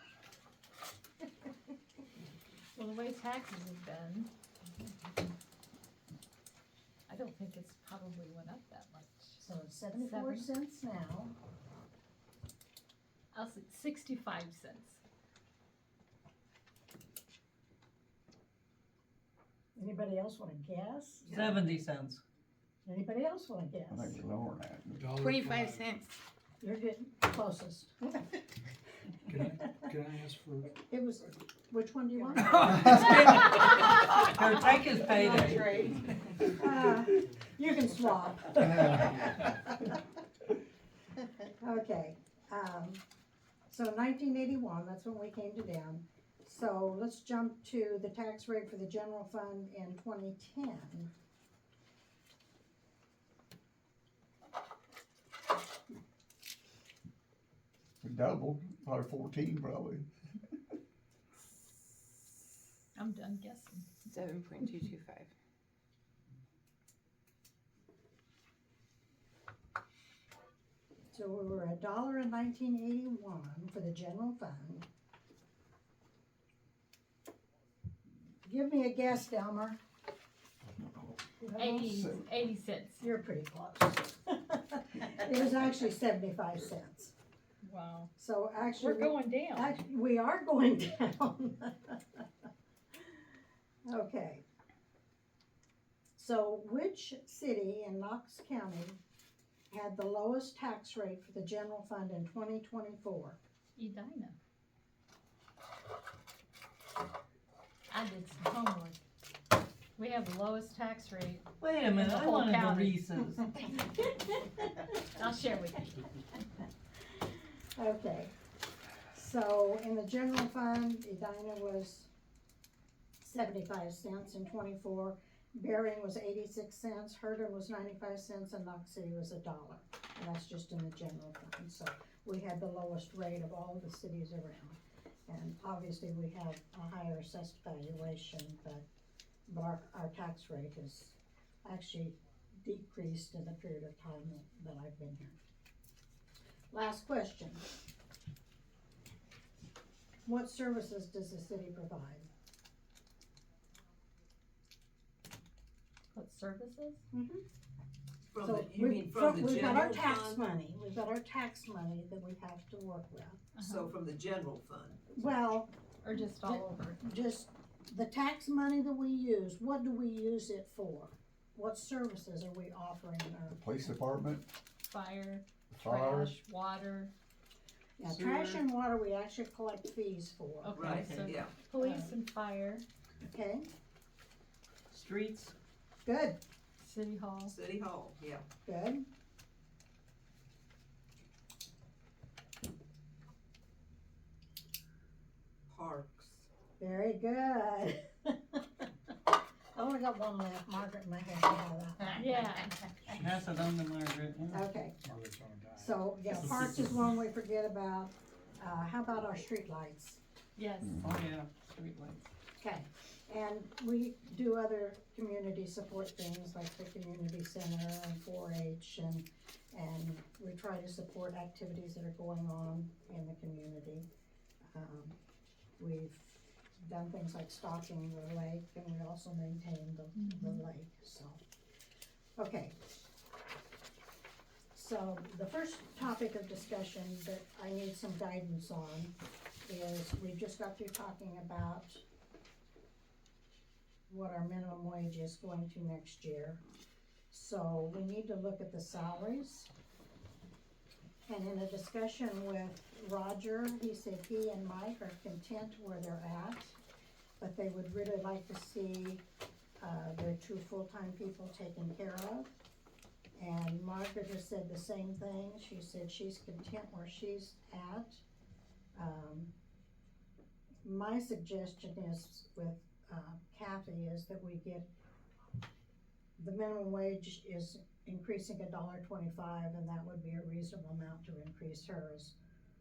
Well, the way taxes have been, I don't think it's probably went up that much. So it's seventy-four cents now, I'll say sixty-five cents. anybody else wanna guess? Seventy cents. Anybody else wanna I think guess? it's lower than Dollar Twenty-five five. cents. You're getting closest. Can I, can I ask for, It was, which one do you want? that. Here, take his payday. Uh, You can swap. Okay, um, so nineteen eighty-one, that's when we came to them. So let's jump to the tax rate for the general fund in twenty ten. We doubled, probably fourteen probably. I'm done guessing. Seven point two two five. So we were a dollar in nineteen eighty-one for the general fund. Give me a guess, Delmer. You know, Eighty, so- eighty cents. You're pretty close. It was actually seventy-five cents. Wow. So We're actually, we- going down. act- we are going down. Okay. So which city in Knox County had the lowest tax rate for the general fund in twenty twenty-four? Edina. I did some homework. We have the lowest tax rate. Wait a minute, I Whole wanted the county. Reese's. I'll share with you. Okay, so in the general fund, Edina was seventy-five cents and twenty-four, Bering was eighty-six cents, Herndon was ninety-five cents, and Knox City was a dollar. And that's just in the general fund, so we had the lowest rate of all the cities around. And obviously, we have a higher assessed valuation, but, but our, our tax rate has actually decreased in the period of time that- that I've been here. Last question. What services does the city provide? What services? From So the, you we- mean from the We've got our general tax fund? money, we've got our tax money that we have to work with. So from the general fund, Well, Uh-huh. Or just all over? just the tax money that we use, what do we use it for? What services are we offering our? Police department, Fire, fire, trash, water, Now, trash Sewer. and water, we actually collect fees for, okay, right, so yeah. police and fire, okay? Streets, Good, city hall. City Hall, yeah. good. Parks. Very good. I only got one left, Margaret might have to have that. Yeah, pass it on to Margaret. yeah. Okay, Margaret's on a diet. so, yeah, parks is one we forget about, uh, how about our streetlights? yes. Oh, yeah, streetlights. Okay, and we do other community support things like the community center and four H and, and we try to support activities that are going on in the community. Um, We've done things like stocking the lake and we also maintain the, the lake, so. Okay. So the first topic of discussion that I need some guidance on is we just got through talking about what our minimum wage is going to next year. So we need to look at the salaries. And in a discussion with Roger, he said he and Mike are content where they're at, but they would really like to see, uh, their two full-time people taken care of. And Margaret has said the same thing, she said she's content where she's at. Um, my suggestion is with uh, Kathy is that we get, the minimum wage is increasing a dollar twenty-five, and that would be a reasonable amount to increase hers.